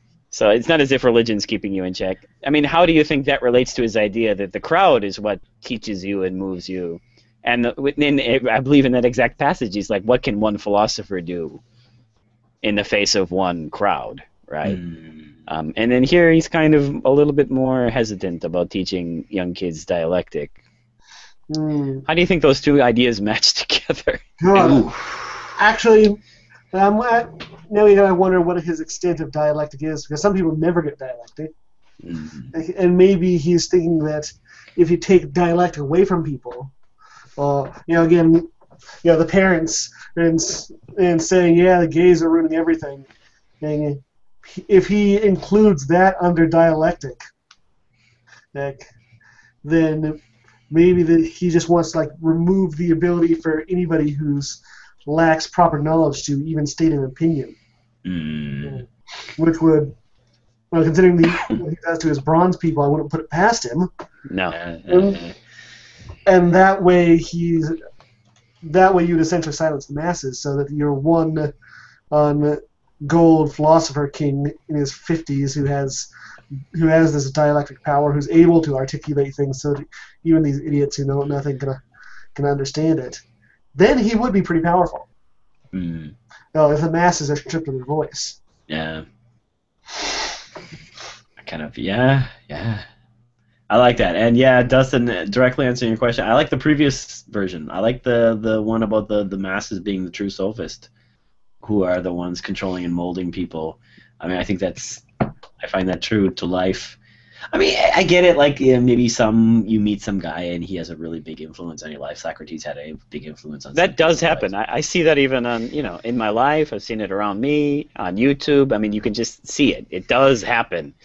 So it's not as if religion's keeping you in check. I mean, how do you think that relates to his idea that the crowd is what teaches you and moves you? And the, in, I believe in that exact passage, he's like, "What can one philosopher do in the face of one crowd?" Right. Mm. Um, and then here he's kind of a little bit more hesitant about teaching young kids dialectic. Hmm. How do you think those two ideas match together? God. Actually, um, I, now you gotta wonder what his extent of dialectic is, because some people never get dialectic, Mm. and maybe he's thinking that if you take dialectic away from people, uh, you know, again, you know, the parents and and saying, yeah, the gays are ruining everything, and if he includes that under dialectic, like, then maybe that he just wants to like remove the ability for anybody who's lacks proper knowledge to even state an opinion, Mm. which would, well, considering the what he does to his bronze people, I wouldn't put it past him. No. Um, uh, And that way he's, that way you'd essentially silence the masses, so that you're one on gold philosopher king in his 50s who has who has this dialectic power, who's able to articulate things so that even these idiots who know nothing can can understand it. Then he would be pretty powerful. mm. Oh, if the masses are stripped of their voice. Yeah. I kind of yeah, yeah. I like that, and yeah, Dustin, directly answering your question, I like the previous version. I like the the one about the the masses being the true sophist, who are the ones controlling and molding people. I mean, I think that's I find that true to life. I mean, I- get it. Like, yeah, maybe some you meet some guy and he has a really big influence on your life. Socrates had a big influence on. That does happen. I, I see that even on, you know, in my life. I've seen it around me on YouTube. I mean, you can just see it. It does happen.